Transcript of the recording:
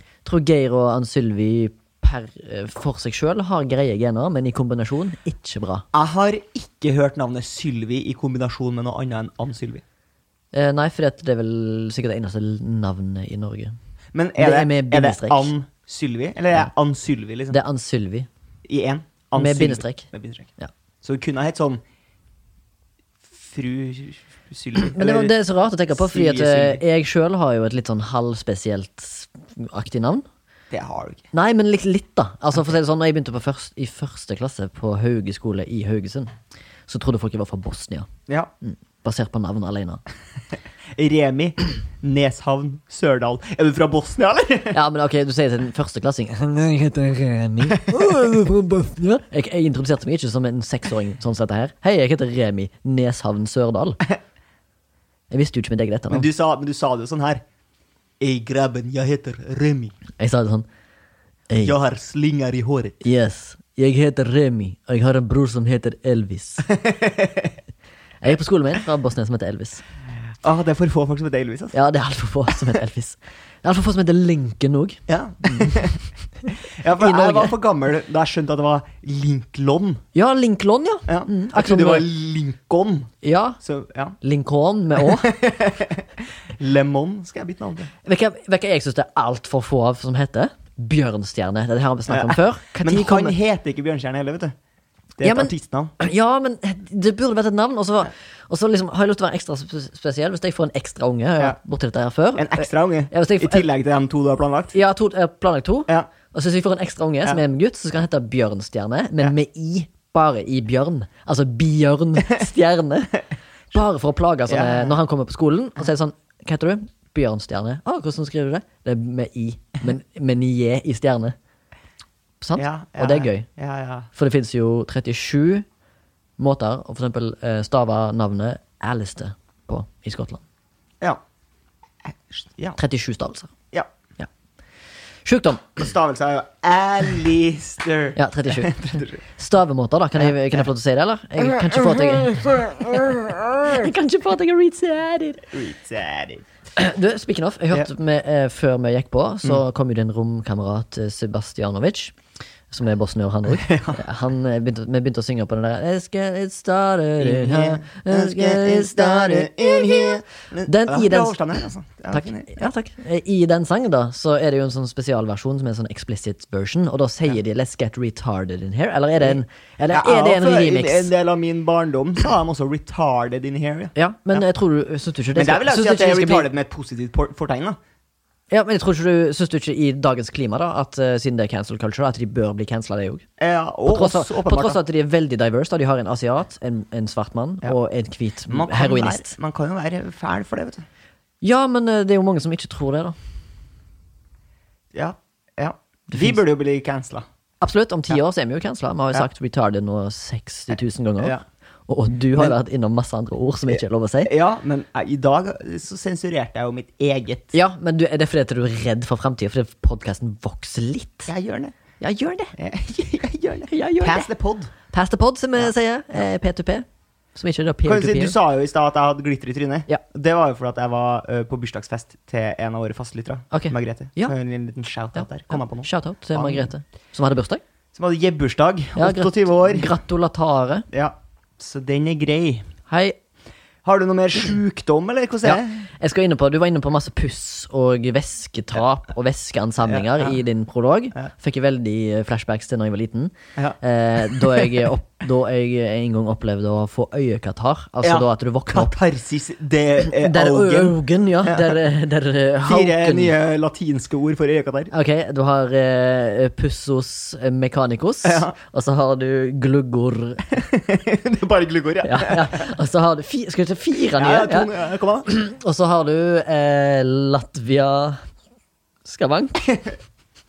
Tror Geir og Ann Sylvi per, eh, for seg sjøl har greie gener, men i kombinasjon ikke bra. Jeg har ikke hørt navnet Sylvi i kombinasjon med noe annet enn Ann-Sylvi. Eh, nei, for det er vel sikkert det eneste navnet i Norge. Men er Det det, er med er det bindestrek. Ann-Sylvi, eller er det Ann-Sylvi, liksom? Det er Ann Sylvi. I én? Med Sylvi. bindestrek. Med bindestrek. Ja. Så hun kunne ha hett sånn Fru Sylvi. Men det, var- det er så rart å tenke på, fordi at Sylvi, eh, jeg sjøl har jo et litt sånn halvspesielt aktig navn. Det har du ikke. Nei, men litt, litt da. Altså, for å si det sånn, når jeg begynte på først, i første klasse på Hauge skole i Haugesund, så trodde folk jeg var fra Bosnia. Mm. Ja. Basert på navnet alene. Remi Neshavn Sørdal. Er du fra Bosnia, eller? Ja, men ok, du sier til en førsteklassing Jeg heter Remi. Å, er du fra Bosnia? Jeg, jeg introduserte meg ikke som en seksåring sånn som dette her. Hei, jeg heter Remi Neshavn Sørdal. Jeg visste jo ikke mitt eget Men etternavn. du sa, men du sa det jo sånn her. Ei, grabben, jeg heter Remi. Jeg sa det sånn. Hey, Jeg har slinger i håret. yes, jeg heter Remi, og jeg har en bror som heter Elvis. Jeg er på skolen min fra Bosnia som heter Elvis. Ah, det er for få folk som heter Elvis. Altså. Ja, det er altfor få som heter Elvis. Det er altfor få som heter Lincoln òg. Ja. ja, for I jeg var Norge. for gammel da jeg skjønte at det var Linklon. Ja, Lincoln, ja. Ja. Mm, jeg akkurat trodde det var som- Lincoln. ja. Så ja, Lincoln med Å. Lemon skal jeg bytte navn til. Vet du hva jeg syns det er altfor få av som heter? Bjørnstjerne. Det her har vi snakket om før. Hva Men tid han kommer- heter ikke Bjørnstjerne heller, vet du. Det er Ja, et men- artistnavn. Ja, men det burde vært et navn. Og så og så liksom, har jeg lyst til å være ekstra sp- spesiell. Hvis jeg får en ekstra unge jeg har Ja. vært borti dette her før En ekstra unge. Ja, hvis jeg I får- tillegg til de to du har planlagt. Ja, to, eh, planlagt to. Ja. Og så hvis vi får en ekstra unge som Ja. er en gutt, så skal han hete Bjørnstjerne, men med i. Bare i bjørn. Altså Bjørnstjerne. Bare for å plage sånne Ja. Når han kommer på skolen, og så er det sånn Hva heter du? Bjørnstjerne. Å, hvordan skriver du det? Det er med i. Men med nie i stjerne. Sant? Ja, ja, og det er gøy. Ja, ja. For det fins jo 37 måter å for eksempel eh, stave navnet Alistair på i Skottland. Ja. ja. 37 stavelser. ja. Sjukdom. Stavelse er jo Alistair. Ja, 37. Stavemåter, da. Kan jeg, kan jeg få lov til å si det, eller? Jeg kan ikke få at jeg Jeg kan ikke få at jeg er retarded. Retarded. Du, speaking of, jeg hørte med, eh, før vi gikk på, så kom jo din romkamerat eh, Sebastjanovic. Som er bosnier, han òg. Han, eh, begynte- Vi begynte å synge på den der Let's get it started in Eh, here. Let's get it started in here. Den, ja, i bra den, overstand her, altså. Ja, Takk. fin. Ja, takk. Eh, I den sangen da, så er det jo en sånn spesialversjon som er en sånn explicit version, og da sier de 'let's get retarded in here', eller er det en, eller, Ja, er det en for En remix? del av min barndom så har de også retarded in here. Ja. Ja, men jeg tror du, syns du ikke det Men der skal- vil jeg syns si du at det ikke det er skal bli- retarded med et positivt por- fortegn. da Ja, men jeg tror ikke du, syns du ikke i dagens klima, da, at eh, siden det er cancel culture, at de bør bli cancela, det òg? Eh, Ja, På og tross av også på åpenbart, tross da. av at de er veldig diverse, da de har en asiat, en, en svart mann Ja. og en hvit Man kan, være, heroinist. man kan jo være fæl for det, vet du. Ja, men eh, det er jo mange som ikke tror det, da. Ja, ja. Vi burde jo bli cancela. Absolutt. Om ti år så er vi jo cancela. Vi har jo Ja. sagt retarded nå 60 000 ganger. Ja. Og og du har jo vært innom masse andre ord som ikke er lov å si. Ja, men eh, i dag så sensurerte jeg jo mitt eget. Ja, men du, er det fordi at du er redd for framtida? Fordi podkasten vokser litt? Jeg gjør det. Ja, gjør det. Jeg, jeg gjør det. Ja, gjør Pass det. the pod. Pass the pod, som vi sier. Eh, P2P. Som ikke er da Kan du, si, du peer-to-peer. sa jo i stad at jeg hadde glitter i trynet. Ja. Det var jo fordi at jeg var eh, på bursdagsfest til en av våre fastlyttere. Ok. Margrethe. Ja. Så En liten shout-out der. Kom jeg på nå. Shout-out til Bang. Margrethe, som hadde bursdag. Som hadde jebbursdag. Ja, grat- 28 år. Gratulatare. Ja. Så den er grei. Hei. Har du noe mer sjukdom, eller hvordan Ja. er det? Jeg skal inne på, du var inne på masse puss og væsketap og væskeansamlinger i din prolog. Fikk jeg veldig eh, flashbacks til når jeg var liten. Ja. Eh, da, jeg opp, da jeg en gang opplevde å få øyekatarr. Altså Ja. da at du våkner opp Katarsis de eh, Der augen. augen, ja. Der, eh, der eh, Fire hauken. nye latinske ord for øyekatarr. Ok, du har eh, pussos mechanicos, Ja. og så har du gluggor det er bare glukor, ja. ja, ja. Og så har du fi, skal du til fire nye? Ja, to, ja. Kom an. Og så har du eh, Latvia Skavank.